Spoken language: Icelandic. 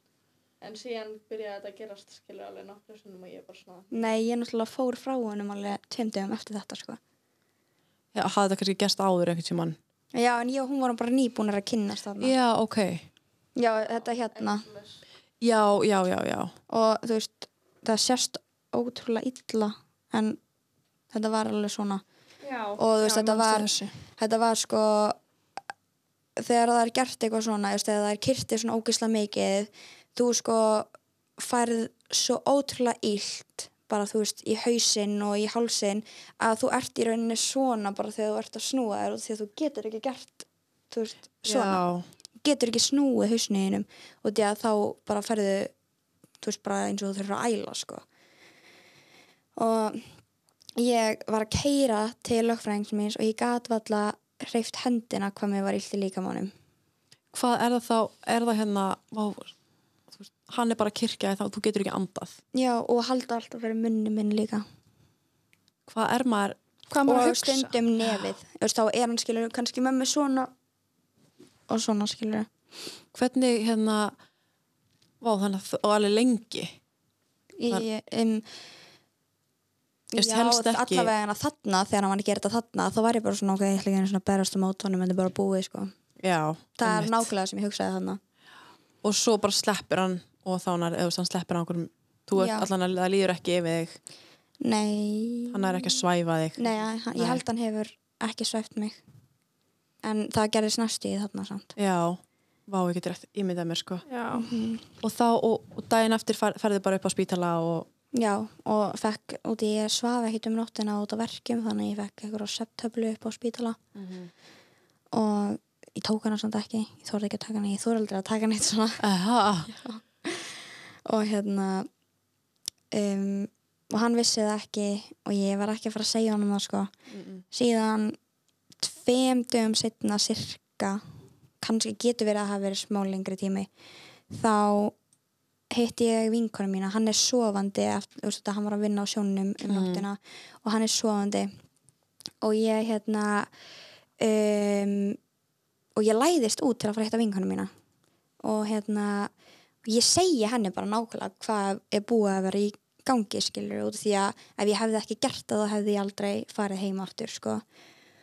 En síðan byrjaði þetta að gerast, skilur alveg nokkru sinnum og ég bara svona, nei, ég náttúrulega fór frá honum alveg tveim dögum eftir þetta, sko. já hafði það kannski gerst áður einhvern tímann. Já, en ég og hún vorum bara nýbúnar að kynnast þarna. Já, ok. Já, þetta hérna, bless. Já, já, já, já. og þú veist, það sést ótrúlega illa, en þetta var alveg svona. já, Og þú veist, já, þetta ég manst var- þessu. þetta var sko þegar það er gert eitthvað svona just, þegar það er kyrtið svona ógisla mikið þú sko færð svo ótrúlega illt bara þú veist í hausinn og í hálsinn að þú ert í rauninni svona bara þegar þú ert að snúa þér og því að þú getur ekki gert þú veist svona, getur ekki snúið hausniðinum og því að þá bara færðu þú veist bara eins og þú þurfur að æla sko og ég var að keira til lögfræðings míns og ég gat valla hreift hendina hvað mér var illt í líkamannum Hvað er það þá, er það hérna, vá, þú veist, hann er bara kirkja þá, þú getur ekki andað. já og halda alltaf fyrir munni minn líka Hvað er maður, hvað maður að og hugsa stundum nefið Þú veist, þá er hann skilur kannski með mig svona og svona skilur hvernig hérna, vá, þannig að það er alveg lengi. ég, um, Þú veist, helst ekki- allavega hana þarna þegar hann var að gera þetta þarna þá var ég bara svona ok, ég ætla ekki einu svona að berast á mótónum en það er bara búið sko Já. það er einmitt. nákvæmlega sem ég hugsaði þarna Og svo bara sleppir hann og þá hann, eða þú veist, hann sleppir hann okkur, þú er Já. allan að það líður ekki yfir þig, nei hann er ekki að svæfa þig. Nei, hann, ég held hann hefur ekki svæft mig en það gerðist næstu í þarna samt Já, vá, ég getur eftir ímyndað mér sko. já, Og þá, og, og daginn eftir fer, ferði bara upp á spítala og, Já, og fekk, út í ég svaf ekkert um nóttina út á verkjum þannig að ég fekk eitthvað septöflu upp á spítala Mhm. og ég tók hana samt ekki ég þorði ekki að taka hana, ég þorði aldrei að taka neitt svona aha, og hérna um, og hann vissi það ekki og ég var ekki að fara að segja honum það sko síðan tveim dögum setna sirka kannski getur verið að hafa verið smá lengri tími þá hitti ég vinkonu mína, hann er sofandi eftir, þú veist þetta, hann var að vinna á sjónum um nóttina og hann er sofandi og ég hérna um, og ég læðist út til að fara að hitta vinkonu mína og hérna ég segi henni bara nákvæmlega hvað er búið að vera í gangi skilur út af því að ef ég hefði ekki gert það þá hefði ég aldrei farið heim aftur sko.